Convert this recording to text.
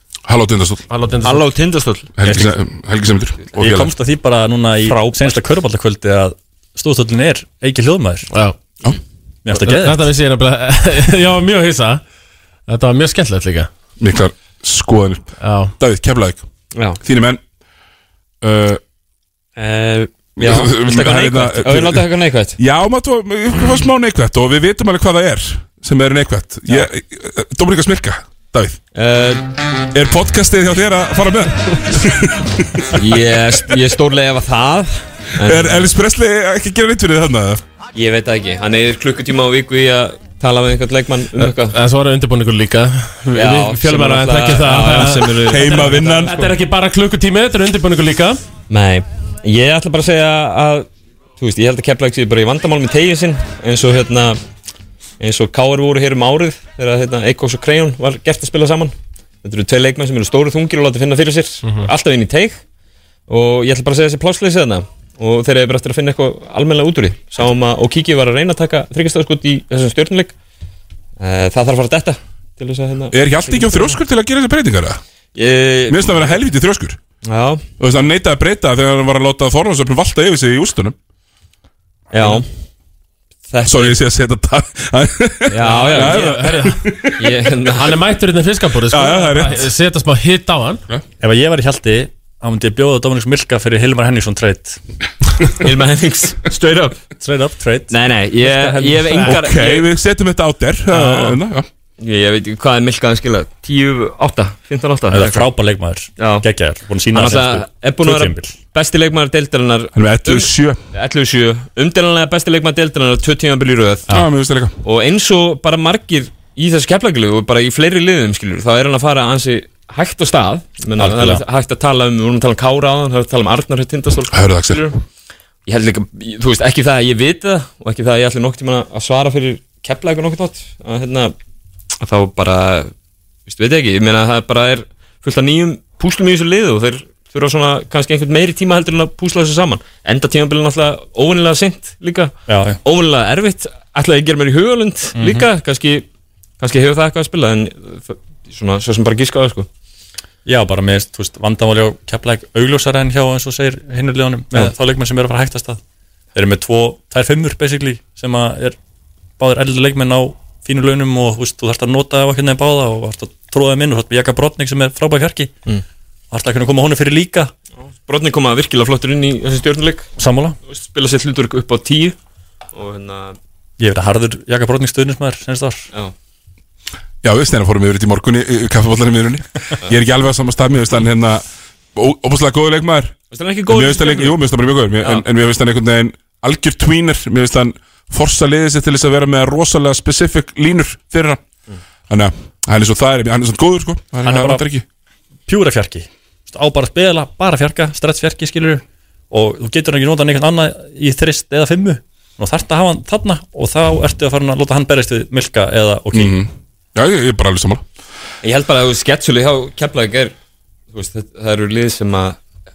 Halló Tindastóll Halló Halló Tindastóll Helgi, Helgi Semundur og Ég félagar. komst að því bara núna í sensta körbáltakvöldi að stóðstöldin er ekki hljóðmaður Já Mér fannst að geða Þetta vissi ég nefnilega Ég var mjög hissa Þetta var mjög skemmtilegt líka Miklar skoðanir Já. Davíð, keflaðið Já Þínu menn uh, uh, Já, Viltu eitthvað taka neikvætt? hérna- Já, við látum eitthvað neikvætt. Já, maður var smá neikvætt og við vitum alveg hvað það er sem er neikvætt Ég- eh, Dómaríka Smirka, Davíð Eh, Er podcastið hjá þér að fara með? Ég, ég stórlega efa það Er Elvis Presley ekki að gera neitt fyrir þarna? Ég veit það ekki, hann eðir klukkutíma á viku í að tala við einhvern leikmann um eitthvað En Eh, svo var undirbúningur líka Já, Fjölmæra sem en þekkir það náttúrulega- já, já, það- sem eru- Heimavinnan. Þetta er ekki bara klukkutími Þetta er undirbúningur líka Nei, ég ætla bara að segja að Þú veist, ég held að Keflavík séu bara í vandamál með tegið sinn eins og hérna eins og Káar voru hér um árið þegar hérna, Eikos og Kreyon var gert að spila saman Þetta eru tvei leikmenn sem eru stóru þungir og láta finna fyrir sér Mhm. alltaf inn í teig og ég ætla bara að segja þessi plásleysið þarna og þeir eru bara eftir að finna eitthvað almennilega út úr því Sáum að Okiki var að reyna að taka þryggastöðskot í þessum stjórnuleik Eh, Það þarf að fara að detta til þess að hérna Er ekki allt ekki á þrjóskur til að gera þessi breytingar? eða? Ég- Mér finnst það að vera helviti þrjóskur Já Og þess að hann neitaði að breyta þegar hann var að láta Þorvarsöfnum valta yfir sig í ústunum Já Sorry, ég sé að setja dag Já, já, já. ég, Hann er mættur hérna fiskabúri sko. Já, já, það er rétt. Setja smá hitt á hann Ef að ég var í hjaldi, þá myndi ég bjóða Dominik Milka fyrir Hilmar Henningsson trade Hilmar Hennings, straight up Straight up trade Nei, nei, ég, ég hef engar Ok, ég, við setjum þetta á Eh, hérna, þér Já. ég, ég veit ekki hvað er Milka að skila 10, 8, 15, 8 Það er frábær leikmaður, geggjaður, búin að sína Hann það alltaf er síðustu búin að tvö vera besti leikmaður deildarinnar Hann er 11-7 11-7 Umdelanlega besti leikmaður deildarinnar 20 ámbil í röð Já, mér finnst það líka Og eins og bara margir í þessu keflagilu og bara í fleiri liðum skilur þá er hann að fara ansi hægt á stað Menna, það er Algjörlega. hægt að tala um, við vorum að tala um Kára á hann það er að tala um Arnar hér tindastól Hörðu, Axel. skilurðu. Ég held líka, ég- þú veist, ekki það að ég viti það og ekki það að ég ætli nokkuð tíma að svara fyrir kefla eitthvað nokkuð tótt að hérna, að þá bara, veist, veit ég ekki, ég meina að það bara er fullt af nýjum púslum í þessu liðu og þeir þurfa svona kannski einhvern meiri tíma heldur en að púsla þessu saman enda tímabilið náttúrulega óvenilega sent líka Já, já. óvenilega erfitt ætlaði að gera mér í hugalund Mhm. líka kannski, kannski hefur það eitthvað að spila en f- svona, svo sem bara gískaða sko. Já, bara með, þú veist, vandamáli á keppleik augljósara en hjá, eins og segir hinnur liðanum, með Já. þá leikmenn sem eru að fara hægt að stað Þeir eru með tvo, tær fimmur, basically, sem að er báður eldur leikmenn á fínu launum og, þú veist, þú þarft að nota á einhvern veginn báða og þarft að tróða þeim inn og þarft að jaka brotning sem er frábæk herki Mm. og þarft að kunna koma honum fyrir líka Brotni koma virkilega flottur inn í þessi stjórnuleik Sammála. Þú veist, Spila sér hlutur upp á tíu og hérna Ég hef verið harður jaka brotning stuðnismæður, senst þar Já. Já, við snæðum fórum yfir þetta í morgunni, kaffabóllarum yfirunni Ég er ekki alveg að sama stað, mér finnst hann hérna ó- Óbúslega góður leikmaður Finnst hann ekki góður Mér finnst hann í líka- Jú, mér finnst hann bara mjög góður mér- en, en mér finnst hann einhvern veginn algjör tweener Mér finnst hann forsa liðið sér til þess að vera með rosalega specific línur fyrir hann Þannig að hann er svo það er, hann er svo góður sko Hann, hann er vantar bara pjúra fjarki Þú veist, á bara að spila, bara fjarka, stretch fjarki skilur og þú getur hann ekki notað einhvern annað í þrist eða fimmu og þarft að hafa hann þarna og þá ertu að fara að láta hann berist við Milka eða ok Mhm. Já, ég, ég er bara alveg saman Ég held bara að sketsuli hjá Keflavík er þú veist, þetta- það eru lið sem að